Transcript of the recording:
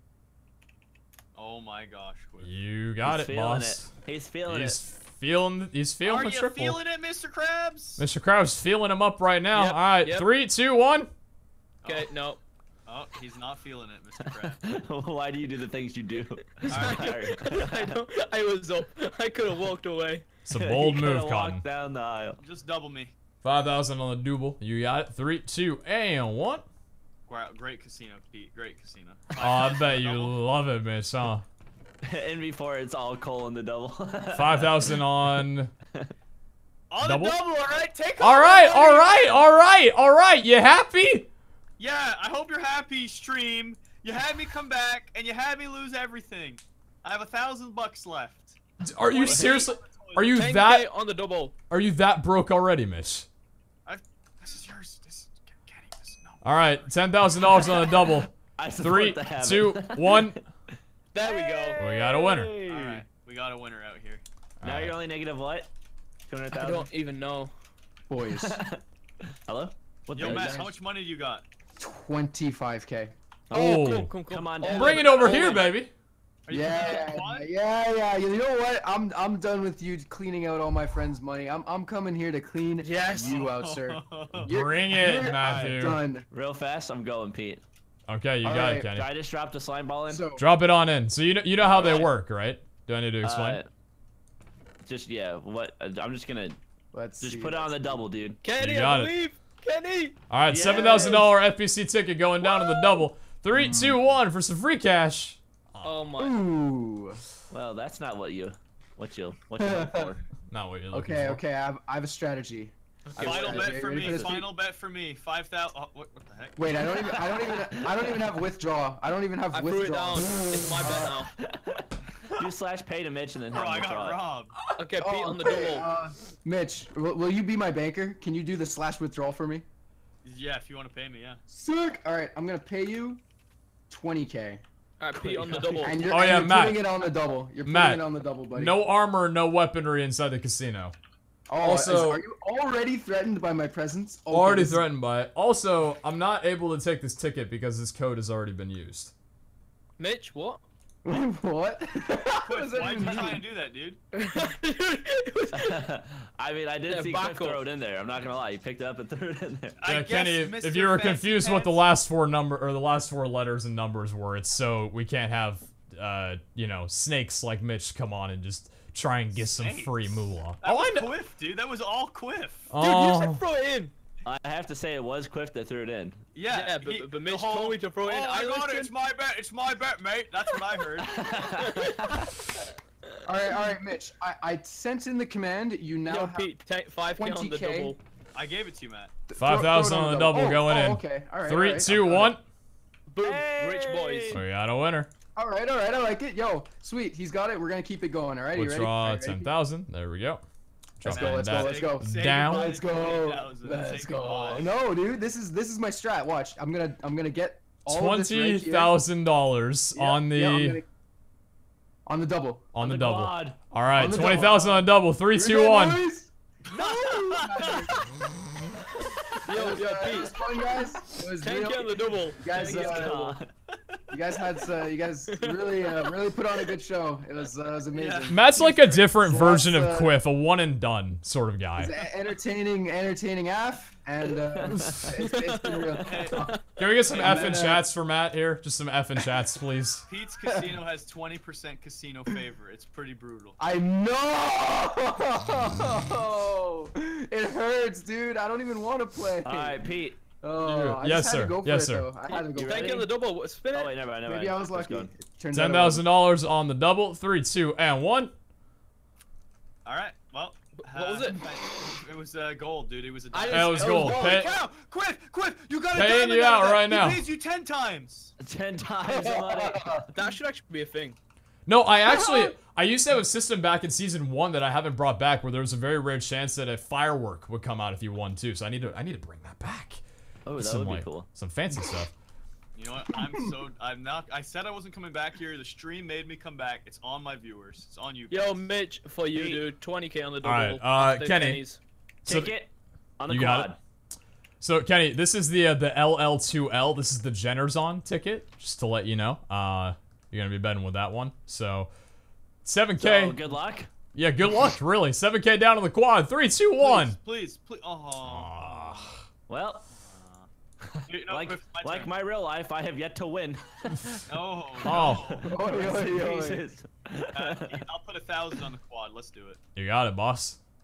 Oh my gosh. Quick. You got He's it, boss. it. He's feeling it. He's it. feeling. He's feeling Are the you feeling it, Mr. Krabs? Mr. Krabs feeling him up right now. Yep, All right, yep. three, two, one. Okay, oh. no. Oh, he's not feeling it, Mr. Krabs. Why do you do the things you do? I know. I was up. I could have walked away. It's a bold You move, could've Cotton. walked down the aisle. Just double me. Five thousand on the double. You got it. Three, two, and one. Great, great casino, Pete. Great casino. Oh, I bet you love it, miss, huh? and before it's all coal in the double. Five thousand on. On Double? the double, all right? Take All my right, money. all right, all right, all right. You happy? Yeah, I hope you're happy, stream. You had me come back, and you had me lose everything. I have a thousand bucks left. Are you seriously? Are you that? on the double. Are you that broke already, miss? I, this is yours. This is Kenny. This no. All right, ten thousand dollars on a double. I Three, the two, one. There we go. We got a winner. All right, we got a winner out here. Now Alright. you're only negative what? Two hundred I don't even know. Boys, Hello. What Yo. Matt, how much money do you got? 25k. Oh, come, come, come. Come on, Oh, Dad. bring it over here, oh, baby. Yeah, yeah, yeah. You know what? I'm I'm done with you cleaning out all my friends' money. I'm I'm coming here to clean Yes. you out, sir. You're- Bring it, you're Matthew. Done. Real fast, I'm going, Pete. Okay, you All got it. Kenny. Did I just drop the slime ball in? So Drop it on in. So you know you know how they Alright. work, right? Do I need to explain? Uh, just yeah. What? uh, I'm just gonna let's just see, put it on let's the double, dude. Kenny, You got I it. Believe. Kenny. All right, Yes. seven thousand dollar FPC ticket going down to the double. Three, mm. two, one for some free cash. Oh my. Ooh. Well, that's not what you, what you, what you look for. Not what you're looking Okay, for. okay. okay, I have, I have a strategy. I have a Final strategy. bet for me. this? Final bet for me. Five thousand. Oh, uh, what, what the heck? Wait, I don't even. I don't even. I don't even have withdraw. I don't even have I threw it withdraw. down. It's my bet now. Do slash pay to Mitch and then Bro, have I got withdraw robbed. Okay, Pete Oh, on the okay, double. uh, Mitch, will, will you be my banker? Can you do the slash withdrawal for me? Yeah, if you want to pay me, yeah. Sick. All right, I'm gonna pay you 20k. Alright, Pete on the double. And you're, Oh, and yeah, you're Matt. putting it on the double. You're putting Matt, it on the double, buddy. No armor, no weaponry inside the casino. Oh, also- also, are you already threatened by my presence? Okay, Already this threatened by it. Also, I'm not able to take this ticket because this code has already been used. Mitch, what? what? what does Quit. Why'd even you try mean? and do that, dude? I mean, I did Yeah, see back Quiff throw it in there. I'm not gonna lie. He picked it up and threw it in there. I Yeah, guess Kenny, if, Mr. if you were Fancy confused what the last four number or the last four letters and numbers were, it's so we can't have uh, you know, snakes like Mitch come on and just try and get some free moolah. That Oh, was I know. Quiff, dude. That was all Quiff. Dude, you Oh, said throw it in. I have to say it was Quiff that threw it in. Yeah, Yeah, but- he- but Mitch whole, told me to throw oh, in. I I got it. It's my bet. It's my bet, mate. That's what I heard. All right, all right, Mitch. I, I sent in the command. You now Yo, have Pete, take 5k on the 20K. double. I gave it to you, Matt. Five thousand on the double Oh, going oh, in. Okay, all right. Three, all right, two, I got one. it. Boom, rich boys. We got a winner. All right, all right, I like it. Yo, sweet, he's got it. We're gonna keep it going. All right, you ready? Withdraw All right, ready? ten thousand. There we go. Let's go, let's go, let's go. Down. Let's go. Let's go. No, dude, this is this is my strat. Watch, I'm gonna I'm gonna get all of this right dollars on the yeah, gonna- on the double. on the double. quad. All right, on the twenty double. thousand on the double. Three, Here we two, go, one. boys. Yo, yo, Pete. fun, guys. It was 10k on the double. You guys, He's uh, gone. You guys had uh, you guys really uh, really put on a good show. It was uh, it was amazing. Matt's like a different So version of uh, Quiff, a one and done sort of It's guy. a- entertaining, entertaining af, and uh, it's, it's been real. Can we get some And F in then, uh, chats for Matt here? Just some F in chats, please. Pete's Casino has 20% casino favor. It's pretty brutal. I know. It hurts, dude. I don't even want to play. All right, Pete. Oh, I Yes, just had sir. to go for Yes, it, sir. though. I had to go You for ready? 10k on the double. Spin Oh it. wait, never mind, never Maybe I was lucky. go. Turns out I Ten wasn't. thousand dollars on the double. Three, two, and one. All right. Well. What was uh, it? It was uh, gold, dude. It was a. diamond. That was Oh, gold. oh, Pay- Cow! Quick, quick! You got a Paying diamond you out out that. right now. He pays you ten times. Ten times. That should actually be a thing. No, I actually I used to have a system back in season one that I haven't brought back, where there was a very rare chance that a firework would come out if you won too. So I need to I need to bring that back. Oh, that some would be like cool. some fancy stuff. You know what? I'm so I'm not. I said I wasn't coming back here. The stream made me come back. It's on my viewers. It's on you. Yo. Mitch, for you, Pete. dude. 20k on the double. All right, uh, Kenny. pennies. So, Ticket on the You got quad. so Kenny, this is the uh, the LL2L. This is the Generzon ticket. Just to let you know, uh, you're gonna be betting with that one. So. 7k. So good luck. yeah, good luck, really. 7k down on the quad. Three, two, one. Please, please, please. Oh. Ah. Well, You know, like my like my real life, I have yet to win. Oh. Oh, Oi, oi, oi. Jesus. Uh, I'll put a thousand on the quad. Let's do it. you got it, boss.